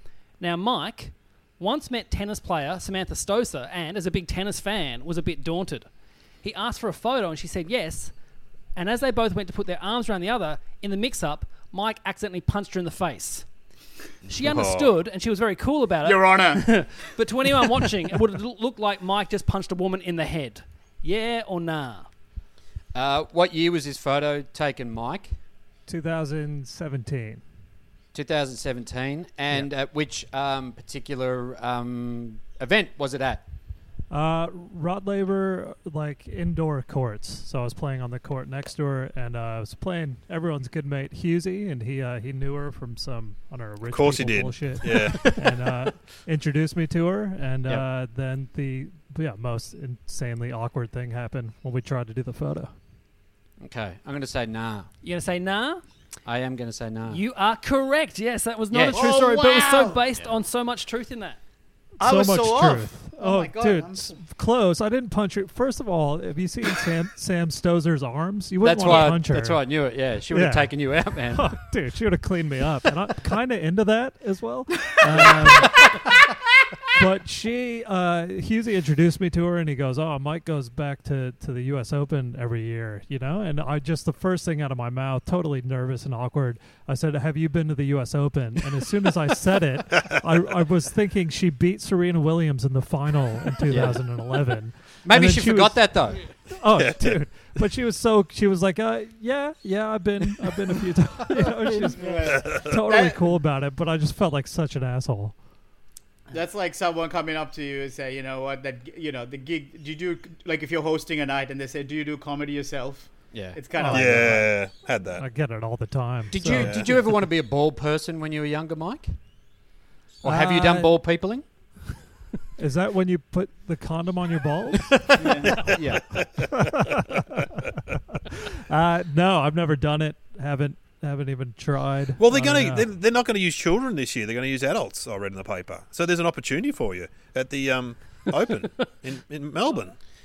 Now, Mike once met tennis player Samantha Stosur and, as a big tennis fan, was a bit daunted. He asked for a photo and she said yes. And as they both went to put their arms around the other in the mix up, Mike accidentally punched her in the face. She Oh. understood and she was very cool about it. Your Honor. But to anyone watching, it would have looked like Mike just punched a woman in the head. Yeah or nah? Uh, what year was this photo taken, Mike? 2017. 2017. And at which um, particular um, event was it at? Uh, rod labor, like indoor courts. So I was playing on the court next door, and uh, I was playing everyone's good mate Husey, and he uh, he knew her from some I don't know rich course he people did. bullshit. Yeah. and uh, introduced me to her, and Yep. uh, then the yeah most insanely awkward thing happened when we tried to do the photo. Okay, I'm going to say nah. You gonna say nah? I am going to say nah. You are correct. Yes, that was not Yes. a true Oh, story, but it was so wow. based on so much truth in that. I so was much so off. truth. Oh my God, dude, I'm s- so- close. I didn't punch her. First of all, have you seen Sam Sam Stozer's arms? You wouldn't that's want why. to I, punch her. that's why I knew it. Yeah, she would have Yeah. taken you out, man. Oh, dude, she would have cleaned me up, and I'm kind of into that as well. Um, but she, uh, Husey introduced me to her, and he goes, "Oh, Mike goes back to to the U.S. Open every year, you know." And I just the first thing out of my mouth, totally nervous and awkward, I said, "Have you been to the U.S. Open?" And as soon as I said it, I, I was thinking she beat Serena Williams in the final in 2011. And Maybe then she, forgot was- that though. Oh, dude! But she was so she was like, uh, yeah, yeah, I've been, I've been a few times. You know, she's totally That- cool about it, but I just felt like such an asshole. That's like someone coming up to you and say, you know what, that you know the gig. Do you do like if you're hosting a night and they say, do you do comedy yourself? Oh, Yeah. It's kind of like that. Oh, Yeah, had that. I get it all the time. Did so- you did you ever want to be a ball person when you were younger, Mike? Or have you Uh, done ball peopling? Is that when you put the condom on your balls? Yeah. uh, no, I've never done it. Haven't, haven't even tried. Well, Oh, they're I don't going to know. they're, they're not going to use children this year. They're going to use adults. I read in the paper. So there's an opportunity for you at the um, Open in, in Melbourne.